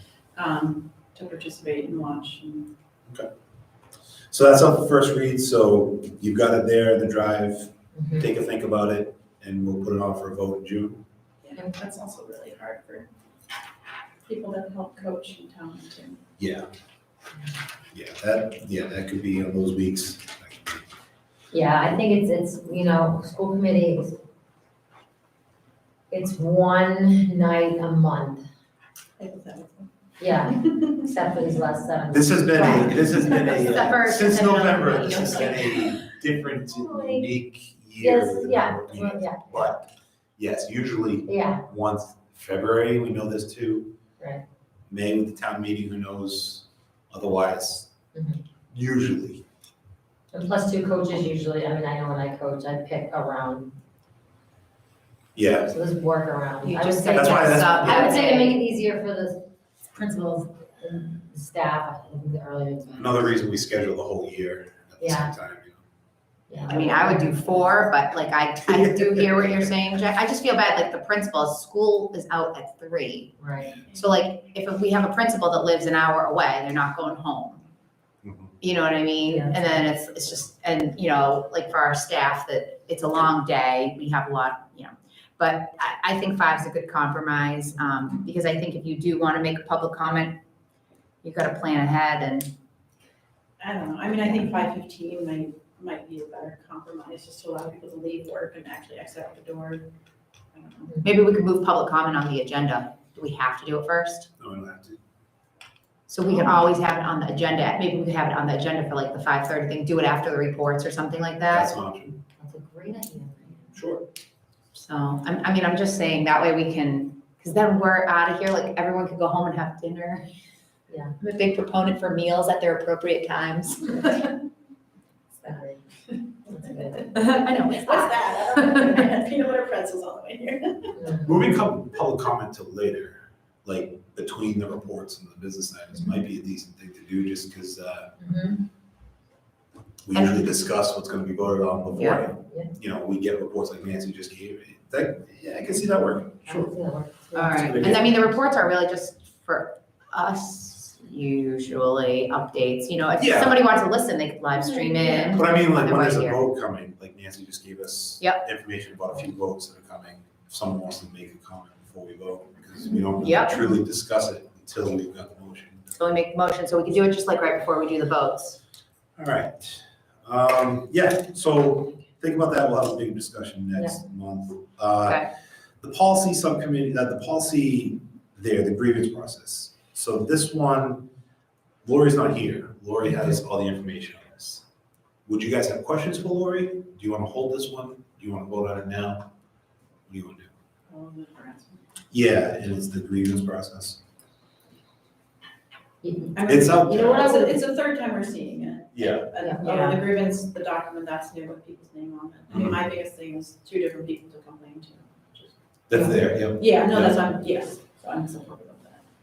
um, to participate and watch and. So that's up for first read, so you've got it there, the drive, take a think about it, and we'll put it on for a vote in June. Yeah, that's also really hard for people that help coach in town too. Yeah. Yeah, that, yeah, that could be on those weeks. Yeah, I think it's, it's, you know, school committee is, it's one night a month, hypothetically. yeah, except for these last seven. This has been, a this has been a, Except uh, for- since and then November, I'm- this has been a different, Totally. unique year. Yes, with yeah, our meetings. well, yeah, But, yes, usually yeah, once February, we know this too. Right. May with the town meeting, who knows, otherwise, Mhm. usually. and plus two coaches usually, I mean, I know when I coach, I pick around, Yeah, so this work around. You I would just say That's why that- that's- up. I would say to make it easier for the principals and staff, I think the earlier. the better. another reason we schedule the whole year at the Yeah. same time, you know. Yeah. I mean, I would do four, but like I, I do hear what you're saying, Jack. I just feel bad, like the principal, school is out at three. Right, So like, if we have a principal that lives an hour away, they're not going home. Mhm. You know what I mean? Yeah. And then it's, it's just, and you know, like for our staff, that it's a long day, we have a lot, you know. But I, I think five's a good compromise, um, because I think if you do wanna make a public comment, you gotta plan ahead and, I don't know, I mean, I think five fifteen might, might be a better compromise, just to allow people to leave work and actually exit out the door. I don't know. maybe we could move public comment on the agenda. Do we have to do it first? No, we don't have to. So we can always have it on the agenda, maybe we could have it on the agenda for like the five thirty thing, do it after the reports or something like that. That's an option. that's a great idea. Sure. So, I'm, I mean, I'm just saying that way we can, cause then we're out of here, like everyone could go home and have dinner. Yeah. I'm a big proponent for meals at their appropriate times. Sorry. That's a good idea. I know. What's that? I don't know. Peanut butter pretzels all the way here. Moving com- public comment to later, like between the reports and the business items, might be a decent thing to do, just because, uh, Mhm. we And- usually discuss what's gonna be voted on Yeah. before. Yeah. You know, we get reports like Nancy just gave, that, yeah, I can see that working, I sure. can see that work. All right, and I mean, the reports are really just for us usually updates, you know, if Yeah. somebody wants to listen, they could live stream it. But I mean, like, when Otherwise there's a here. vote coming, like Nancy just gave us Yep. information about a few votes that are coming. If someone wants to make a comment before we vote, because we don't Yep. truly discuss it until we've got the motion. So we make the motion, so we can do it just like right before we do the votes. All right, um, yeah, so think about that, we'll have a big discussion next month. Uh, Okay. The policy subcommittee, uh, the policy there, the grievance process. So this one, Lori's not here, Lori Mm-hmm. has all the information on this. Would you guys have questions for Lori? Do you wanna hold this one? Do you wanna vote on it now? What do you wanna do? Yeah, and it's the grievance process. You- I mean, It's up You know what I there, It's a, would, it's the third time we're seeing it. yeah, Uh, Yeah. Oh, the grievance, the document that's new with people's name on it. I mean, my biggest thing is two different people to complain to. that's there, yeah. Yeah, no, that's, I'm, yes, so I'm supportive of that.